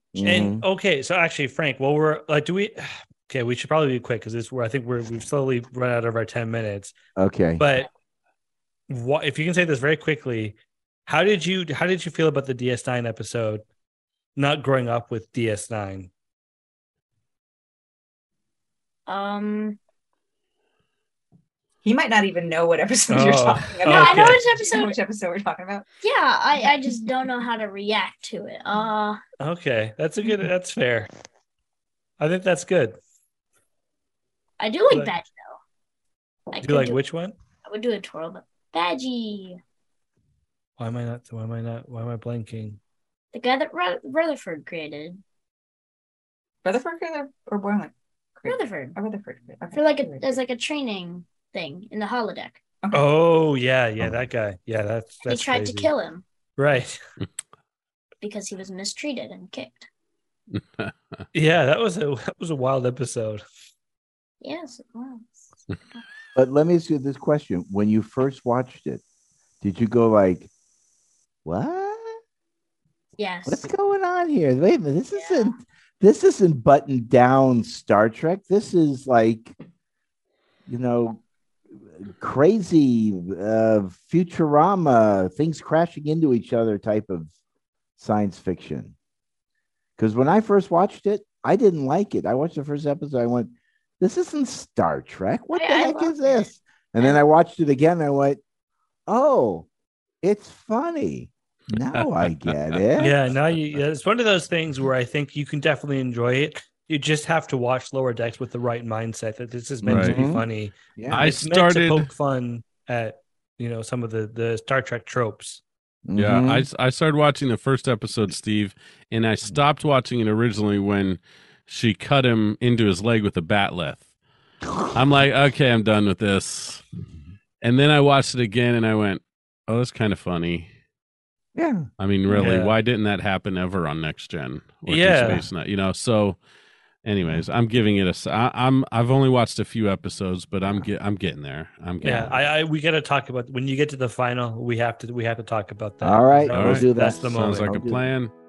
Mm-hmm. And okay, so actually, Frank, well, we're like, do we? Okay, we should probably be quick because this. Where I think we're we've slowly run out of our ten minutes. Mhm. Okay. But what if you can say this very quickly? How did you how did you feel about the DS9 episode? Not growing up with DS9. Um, He might not even know what episode you're Oh, talking about. no, I know Okay. which I know episode. which episode we're talking about. Yeah, I, I just don't know how to react to it. Uh, Okay, that's a good. Mm-hmm. That's fair. I think that's good. I do like Like- Badgie though. I Do could you like do, which one? I would do a twirl, but Badgie, Why am I not? Why am I not? Why am I blanking? the guy that Ru- Rutherford created, Rutherford or, or Borland? Rutherford, Oh, Rutherford. Okay. for like a there's like a training thing in the holodeck. Oh yeah, yeah, that guy. Yeah, that's They that's tried crazy. to kill him Right. because he was mistreated and kicked. Yeah, that was a that was a wild episode. Yes, it was. But let me ask you this question: When you first watched it, did you go like, "What? Yes. What's going on here? Wait a minute, this Yeah. isn't this isn't buttoned down Star Trek. This is like, you know, crazy uh, Futurama, things crashing into each other type of science fiction. Because when I first watched it, I didn't like it. I watched the first episode. I went, "This isn't Star Trek. What I- the I heck loved is this?" And then I watched it again. I went, "Oh, it's funny." Now I get it. Yeah, now you yeah, it's one of those things where I think you can definitely enjoy it. You just have to watch Lower Decks with the right mindset that this is meant to be Right. funny. Yeah. I It's meant to started- poke fun at you know some of the the Star Trek tropes. Mhm. Mm-hmm. Yeah, I, s- I started watching the first episode, Steve, and I stopped watching it originally when she cut him into his leg with a batleth. Mm-hmm. I'm like, okay, I'm done with this. And then I watched it again and I went, oh, that's kind of funny. yeah. I mean, really, Yeah. why didn't that happen ever on Next Gen or Deep Yeah. Space Nine? You know, so. Anyways, I'm giving it a. s- I, am I've only watched a few episodes, but I'm get, I'm getting there. I'm getting Yeah, there. I, I we got to talk about when you get to the final. We have to we have to talk about that. All right, That we'll was- do that. That's the Sounds moment. Sounds like a I'll do- plan.